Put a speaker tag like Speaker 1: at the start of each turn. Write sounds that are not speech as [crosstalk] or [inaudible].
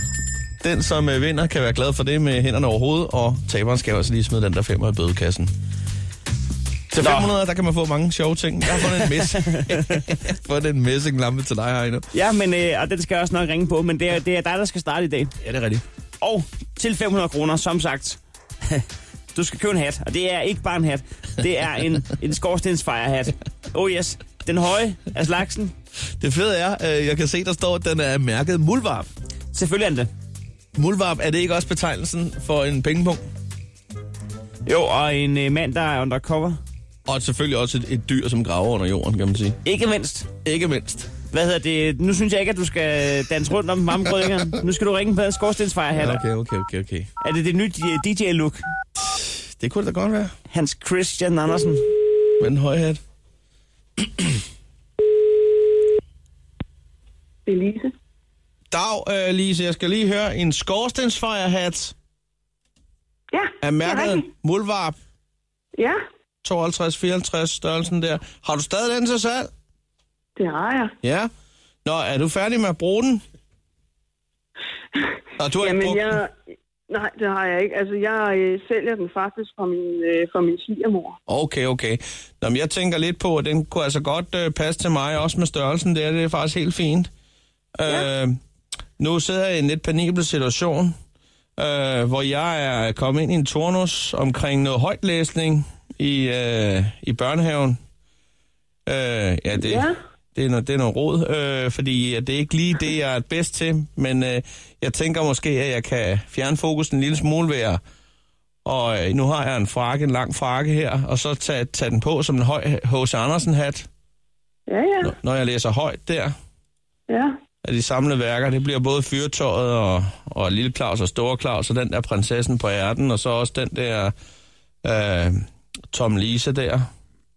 Speaker 1: Den, som øh, vinder, kan være glad for det med hænderne over hovedet, og taberen skal også lige smide den der femmer i bødekassen. Til 500, der kan man få mange sjove ting. [laughs] Jeg har fundet en messing. fundet en messinglampe til dig, Heino.
Speaker 2: Ja, men, øh, og den skal jeg også nok ringe på, men det er, det er dig, der skal starte i dag.
Speaker 1: Ja, det er rigtigt.
Speaker 2: Og til 500 kroner, som sagt, [laughs] du skal købe en hat, og det er ikke bare en hat. Det er en, en skorstensfejerhat. Oh yes, den høje af slagsen.
Speaker 1: Det fede er, øh, jeg kan se, der står, at den er mærket mulvarp.
Speaker 2: Selvfølgelig er den det.
Speaker 1: Mulvarp, er det ikke også betegnelsen for en pengepung?
Speaker 2: Jo, og en øh, mand, der er undercover.
Speaker 1: Og selvfølgelig også et, et dyr, som graver under jorden, kan man sige.
Speaker 2: Ikke mindst.
Speaker 1: Ikke mindst.
Speaker 2: Hvad hedder det? Nu synes jeg ikke, at du skal danse rundt om mammegrødingerne. Nu skal du ringe på en skorstensfejerhat. Okay.
Speaker 1: Okay, okay, okay, okay.
Speaker 2: Er det det nye DJ-look?
Speaker 1: Det kunne det da godt være.
Speaker 2: Hans Christian Andersen.
Speaker 1: Med en høj hat.
Speaker 3: Det er Lise.
Speaker 1: Dag, øh, Lise, jeg skal lige høre. En skorstensfejerhat
Speaker 3: Ja,
Speaker 1: er
Speaker 3: det er
Speaker 1: mærket
Speaker 3: rigtigt.
Speaker 1: mulvarp
Speaker 3: Ja,
Speaker 1: 52-54 størrelsen der. Har du stadig den til salg?
Speaker 3: det har jeg.
Speaker 1: Ja. Nå, er du færdig med at bruge den? Nå, du har ikke
Speaker 3: Jamen,
Speaker 1: brugt den.
Speaker 3: jeg... Nej, det har jeg ikke. Altså, jeg øh, sælger den faktisk for min, øh, for min svigermor.
Speaker 1: Okay, okay. Nå, men jeg tænker lidt på, at den kunne altså godt øh, passe til mig, også med størrelsen der. Det er faktisk helt fint. Ja. Øh, nu sidder jeg i en lidt penibel situation, øh, hvor jeg er kommet ind i en turnus omkring noget højtlæsning i, øh, i børnehaven. Øh, ja, det, ja.
Speaker 3: Ja.
Speaker 1: det, er noget, det er noget råd, øh, fordi at det er ikke lige det, jeg er bedst til, men øh, jeg tænker måske, at jeg kan fjerne fokus en lille smule ved at og øh, nu har jeg en frakke, en lang frakke her, og så tage, tage den på som en høj H.C. Andersen-hat,
Speaker 3: Ja, ja,
Speaker 1: når- når jeg læser højt der
Speaker 3: ja.
Speaker 1: af de samlede værker. Det bliver både Fyrtøjet og, og Lille Claus og Store Claus, og den der prinsessen på ærten, og så også den der øh, Tom Lise der,